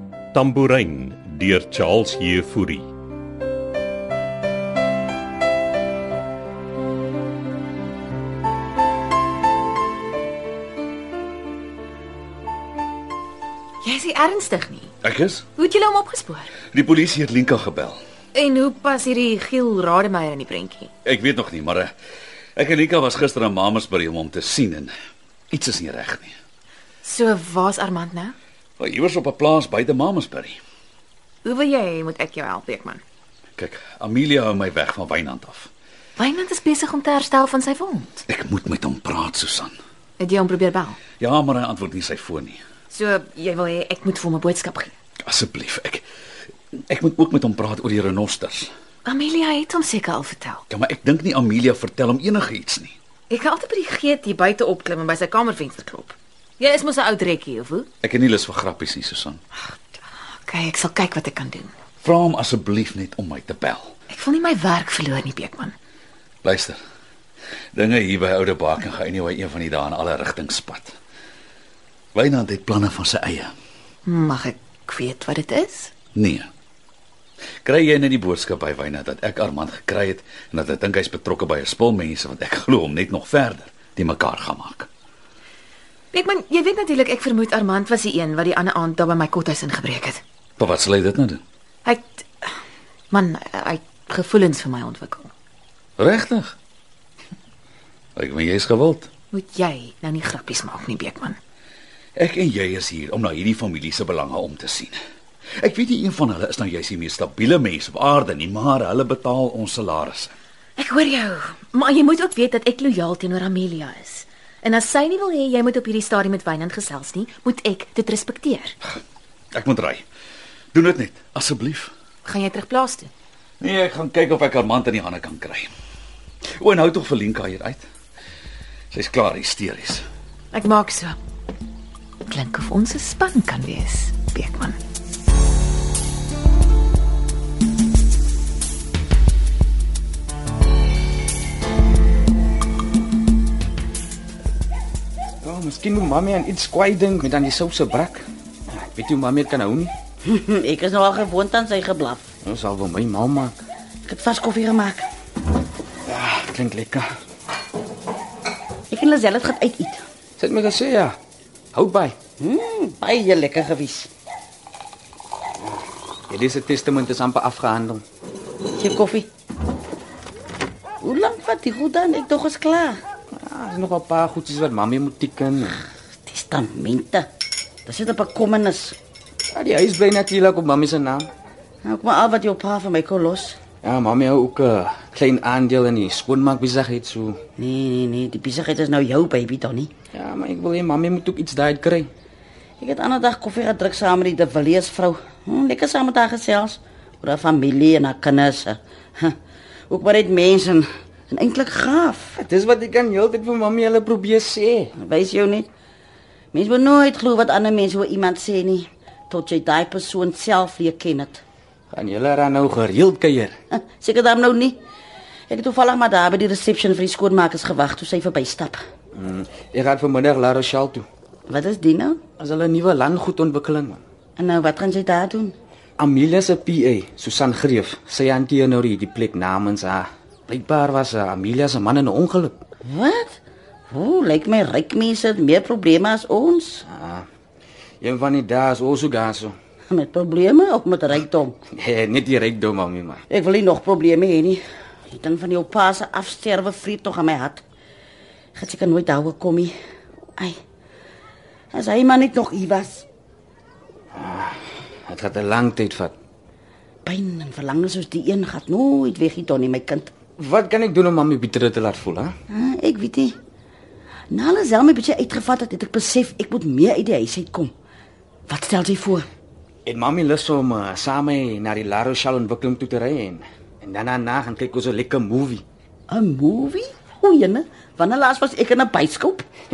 Tambourin deur Charles Jefouri. Jy is nie ernstig nie. Ek is. Hoe het julle hom opgespoor? Die polisie het Linka gebel. En hoe pas hierdie Giel Rademeier in die prentjie? Ek weet nog nie, maar eh, ek en Linka was gister aan Mamasbury om hom te sien en iets is nie reg nie. So waar's Armand nou? Maar iewers op 'n plaas buite Mamasbury. Hoe wil jy moet ek jou help, Beekman? Kyk, Amelia hou my weg van Wynand af. Wynand is besig om te herstel van sy wond. Ek moet met hom praat, Susan. Het jy hom probeer bel? Ja, maar hy antwoord nie sy foon nie. So jy wil hê ek moet vir hom 'n boodskap gee. Asseblief, ek ek moet ook met hom praat oor die renosters. Amelia het hom seker al vertel. Ja, maar ek dink nie Amelia vertel hom enigiets nie. Ek kan altyd by die geet hier buite opklim en by sy kamervenster klop. Jy is mos 'n ou trekkie of hoe? Ek het nie lus vir grappies nie, Susan. Okay, ek sal kyk wat ek kan doen. Vra hom asseblief net om my te bel. Ek wil nie my werk verloor nie, Beekman. Luister. Dinge hier by Oude Baak en gaan anyway een van die dae in alle rigtings spat. Wynand het planne van sy eie. Mag ek weet wat dit is? Nee. Kry jy net die boodskap by Wynand dat ek Armand gekry het en dat hy dink hy's betrokke by 'n spul mense wat ek glo hom net nog verder die mekaar gaan maak. Beekman, jy weet natuurlik ek vermoed Armand was die een wat die ander aand daar by my kothuis ingebreek het. Maar wat sal hy dit nou doen? Hy het, man, hy het gevoelens vir my ontwikkel. Regtig? Ek meen jy's gewild. Moet jy nou nie grappies maak nie, Beekman. Ek en jy is hier om na hierdie familie se belange om te sien. Ek weet nie een van hulle is nou juis die mees stabiele mense op aarde nie, maar hulle betaal ons salarisse. Ek hoor jou, maar jy moet ook weet dat ek lojaal teenoor Amelia is. En as sy nie wil hê jy moet op hierdie stadium met Wynand gesels nie, moet ek dit respekteer. Ek moet ry. Doen dit net, asseblief. Gaan jy terug plaas toe? Nee, ek gaan kyk of ek Armand in die hande kan kry. O, en hou tog vir Lenka hier uit. Sy's klaar hysteries. Ek maak so. Klink of ons 'n span kan wees, Beekman. Ja, miskien moet mami aan iets kwaai dink met aan die souse brak. Ek weet nie hoe mami dit kan hou nie. Ek Hm, is nogal gewoond aan sy geblaf. Ons sal wel my ma maak. Ek het vas koffie gemaak. Ja, klink lekker. Ek en Lazelle het gaan uit eet. Sy het my gesê ja. Hou by. Mm, baie lekker gewees. Hierdie se testament is amper afgehandel. Sy koffie. Hoe lank vat die goed dan? Ek dog is klaar. Ja, is nog 'n paar goedjies wat mami moet teken. Testamente. Dit sit op 'n kommenis. Ja, die huis bly natuurlik op mami se naam. Nou kom maar al wat jou pa vir my kon los. Ja, mami hou ook 'n klein aandeel in die skoonmaakbesigheid so. Nee, nee, nee, die besigheid is nou jou baby, Donnie. Ja, maar ek wil hê mami moet ook iets daai kry. Ek het ander dag koffie gedrink saam met die De Villiers vrou. Hm, lekker saam met haar gesels oor haar familie en haar kinders. Huh, Ook maar net mense en, en eintlik gaaf. Dis wat ek kan heeltyd vir mami hulle probeer sê. Wys jou net. Mens moet nooit glo wat ander mense oor iemand sê nie tot jy daai persoon self leer ken dit. Gaan julle dan nou gereeld kuier? Seker dan nou nie. Ek het toevallig maar daar by die reception vir die skoonmakers gewag toe sy verbystap. Mm, ek gaan vanmiddag La Rochelle toe. Wat is dit nou? As hulle 'n nuwe landgoedontwikkeling man. En nou wat gaan sy daar doen? Amelia se PA, Susan Greef, sy hanteer nou die plek namens haar. Blykbaar was eh, Amelia se man in 'n ongeluk. Wat? Hoe lyk my ryk mense het meer probleme as ons? Ah, een van die dae is ons ook daar so. Met probleme of met rykdom? Nee, net die rykdom mami maar. Ek wil nie nog probleme hê nie. Ek dink van jou pa se afsterwe vreet tog aan my hart. Gaan seker nooit daaroor kom nie. Ai. As hy maar net nog hier was. Dit gaan 'n lang tyd vat. Pyn en verlange soos die een gaan nooit weg hier dan nie, my kind. Wat kan ek doen om mami beter te laat voel, hè? Ah, ek weet nie. Nou alles al my bietjie uitgevat het, het ek besef ek moet meer uit die huis uitkom. Wat stel jy voor? En mami lus om uh, saam mee na die La Rochelle ontwikkeling toe te ry en en daarna na gaan kyk ons 'n lekker movie. 'n Movie? O, jene, wanneer laas was ek in 'n byskoop?